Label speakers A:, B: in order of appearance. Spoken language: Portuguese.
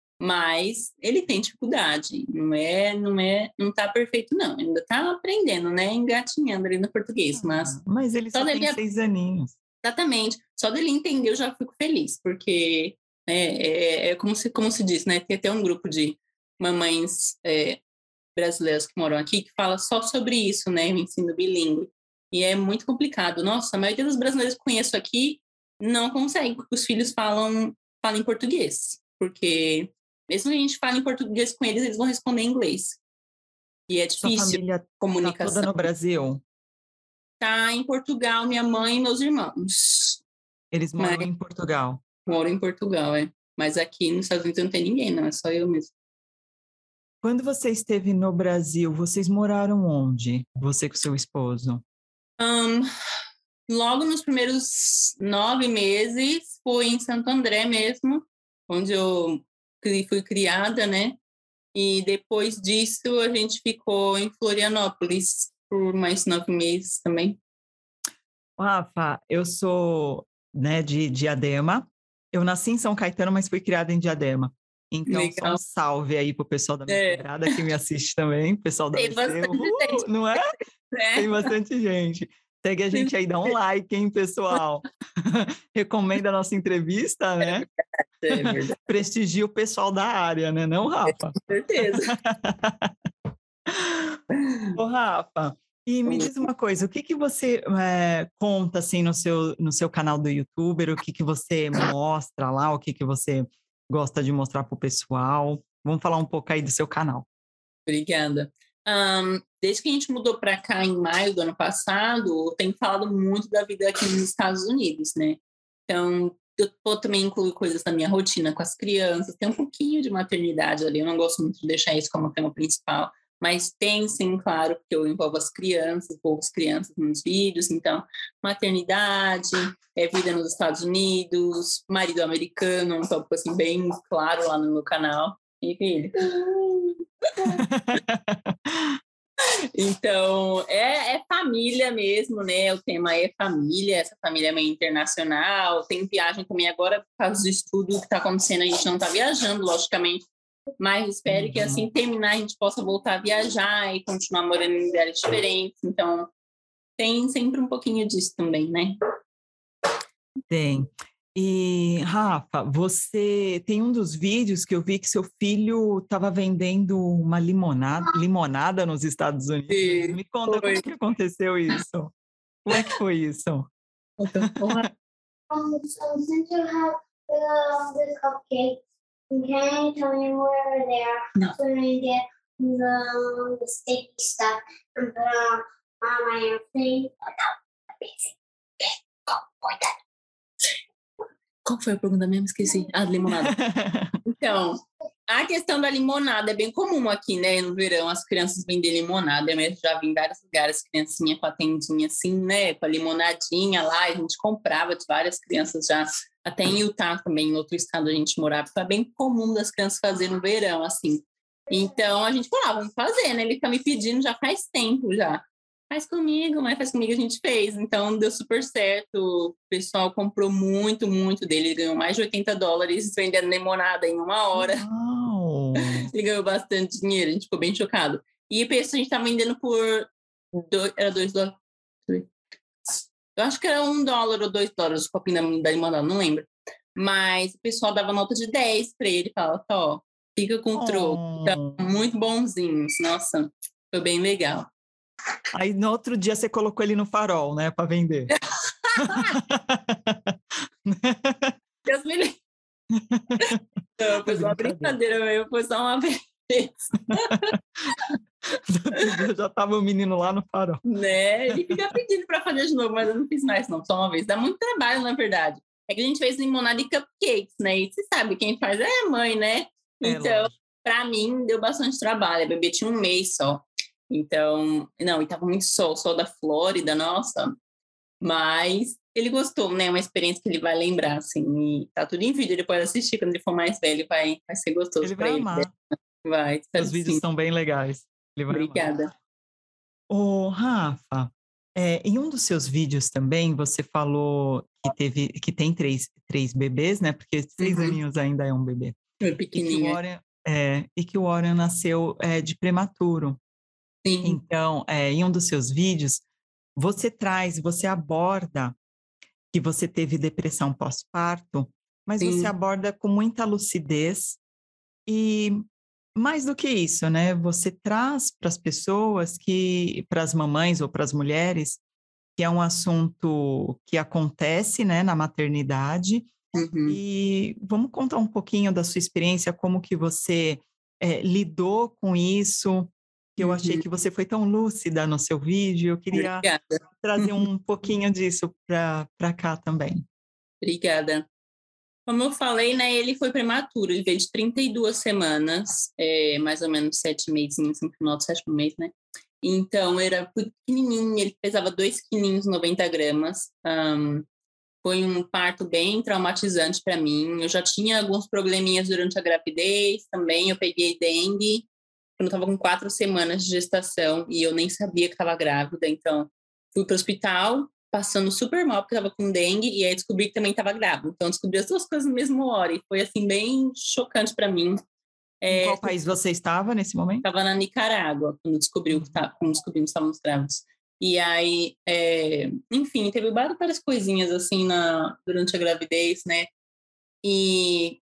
A: mas ele tem dificuldade, não é, não é, não está perfeito não, ainda está aprendendo, né, engatinhando ali no português, mas
B: Mas ele só
A: Só
B: tem
A: dele
B: seis aninhos.
A: exatamente, só dele entender eu já fico feliz, porque é, é, é como se, como se diz, né, tem até um grupo de mamães é, brasileiras que moram aqui que fala só sobre isso, né, o ensino bilíngue, e é muito complicado, nossa, a maioria dos brasileiros que conheço aqui não consegue, porque os filhos falam, falam em português, porque mesmo que a gente fale em português com eles, eles vão responder em inglês. E é
B: Sua
A: difícil
B: família tá
A: comunicação.
B: toda no Brasil?
A: Tá em Portugal, minha mãe e meus irmãos.
B: Eles moram
A: Mas-
B: em Portugal.
A: Moro em Portugal, é. Mas aqui nos Estados Unidos não tem ninguém, não, é só eu mesmo.
B: Quando você esteve no Brasil, vocês moraram onde? Você com seu esposo?
A: Ahn, logo nos primeiros nove meses, fui em Santo André mesmo, onde eu fui criada, né? E depois disso, a gente ficou em Florianópolis por mais nove meses também.
B: Rafa, eu sou né, de Diadema. Eu nasci em São Caetano, mas fui criada em Diadema. Então, um salve aí pro pessoal da minha
A: É.
B: quebrada que me assiste também, pessoal da
A: Tem bastante gente.
B: não é?
A: né?
B: Tem bastante gente. Segue a gente aí, dá um like, hein, pessoal? Recomenda a nossa entrevista, né?
A: É verdade,
B: Prestigia o pessoal da área, né? Não, Rafa?
A: com certeza.
B: Ô, Rafa, e me diz uma coisa, o que que você eh, conta, assim, no seu, no seu canal do YouTuber? O que que você mostra lá? O que que você gosta de mostrar para o pessoal? Vamos falar um pouco aí do seu canal.
A: Obrigada. Ahn, desde que a gente mudou para cá em maio do ano passado, tenho falado muito da vida aqui nos Estados Unidos, né? Então, eu vou também incluir coisas da minha rotina com as crianças, tem um pouquinho de maternidade ali, eu não gosto muito de deixar isso como tema principal, mas tem sim, claro, porque eu envolvo as crianças, envolvo as crianças nos vídeos, então, maternidade, é vida nos Estados Unidos, marido americano, um tópico assim bem claro lá no meu canal. E filho. Então, é, é, família mesmo, né? O tema é família, essa família é meio internacional. Tem viagem também agora, por causa do estudo que está acontecendo, a gente não está viajando, logicamente. Mas espero que assim terminar a gente possa voltar a viajar e continuar morando em lugares diferentes. Então, tem sempre um pouquinho disso também, né?
B: Tem. E, Rafa, você tem um dos vídeos que eu vi que seu filho estava vendendo uma limonada, limonada nos Estados Unidos.
A: Sim,
B: Me conta
A: foi.
B: como que aconteceu isso? Como é que foi isso?
C: Um, so since you have the, the cupcakes, can you tell me where they are?
A: No.
C: So we get the, the sticky stuff and put on, on my thing.
A: Qual foi a pergunta mesmo? Esqueci. Ah, limonada. Então, a questão da limonada é bem comum aqui, né? No verão, as crianças vendem limonada. Eu mesmo já vi em vários lugares, criancinha com a tendinha assim, né? Com a limonadinha lá. A gente comprava de várias crianças já. Até em Utah também, em outro estado a gente morava. Foi bem comum das crianças fazer no verão, assim. Então, a gente falou, ah, vamos fazer, né? Ele fica me pedindo já faz tempo já. Faz comigo, mas faz comigo, a gente fez. Então, deu super certo. O pessoal comprou muito, muito dele. Ele ganhou mais de 80 dólares vendendo limonada em uma hora.
B: Uau!
A: Ele ganhou bastante dinheiro, a gente ficou bem chocado. E o preço a gente tá vendendo por. Dois, era dois dólares. Eu acho que era um dólar ou dois dólares o copinho da, da limonada, não lembro. Mas o pessoal dava nota de 10 para ele, falava, ó, fica com o troco. Tá
B: Oh.
A: muito bonzinhos. Nossa, foi bem legal.
B: Aí no outro dia você colocou ele no farol, né, para vender.
A: Deus me livre. Não, foi só uma brincadeira mesmo, foi só uma vez.
B: Já tava o menino lá no farol.
A: né? Ele fica pedindo para fazer de novo, mas eu não fiz mais, não, só uma vez. Dá muito trabalho, na verdade. É que a gente fez limonada e cupcakes, né? E você sabe, quem faz é a mãe, né?
B: É,
A: Então, para mim, deu bastante trabalho. A bebê tinha um mês só. Então, não, e tava muito sol, sol da Flórida, nossa. Mas ele gostou, né? É uma experiência que ele vai lembrar, assim. E tá tudo em vídeo, ele pode assistir quando ele for mais velho, vai, vai ser gostoso
B: Ele
A: pra
B: vai
A: ele.
B: amar.
A: né? Vai,
B: Os
A: sabe
B: vídeos são bem legais. Amar.
A: Obrigada.
B: Ô, Rafa, é, em um dos seus vídeos também você falou que teve que tem três, três bebês, né? Porque seis
A: Uhum.
B: aninhos ainda é um bebê.
A: Foi
B: E que o
A: pequenininha.
B: Warren, é, e que o Warren nasceu é, de prematuro.
A: Sim.
B: Então, é, em um dos seus vídeos, você traz, você aborda que você teve depressão pós-parto, mas
A: Sim.
B: você aborda com muita lucidez e mais do que isso, né? Você traz para as pessoas que, para as mamães ou para as mulheres, que é um assunto que acontece, né, na maternidade.
A: Uhum.
B: E vamos contar um pouquinho da sua experiência, como que você eh, lidou com isso, que eu achei
A: Uhum.
B: que você foi tão lúcida no seu vídeo. Eu queria
A: Obrigada.
B: trazer um pouquinho disso para cá também.
A: Obrigada. Como eu falei, né, ele foi prematuro, ele veio de 32 semanas, é, mais ou menos sete meses, no final do sétimo mês, né? Então, era pequenininho, ele pesava 2 quilinhos, 90 gramas. Ahn, foi um parto bem traumatizante para mim. Eu já tinha alguns probleminhas durante a gravidez também. Eu peguei dengue quando eu estava com quatro semanas de gestação e eu nem sabia que estava grávida. Então, fui para o hospital, passando super mal porque estava com dengue e aí descobri que também estava grávida. Então, descobri as duas coisas no mesmo hora e foi assim bem chocante para mim.
B: Em
A: É,
B: qual país você estava nesse momento?
A: estava na Nicarágua quando descobriu que tá, quando descobrimos que estávamos grávidos. E aí, é, enfim, teve várias coisinhas assim na, durante a gravidez, né? E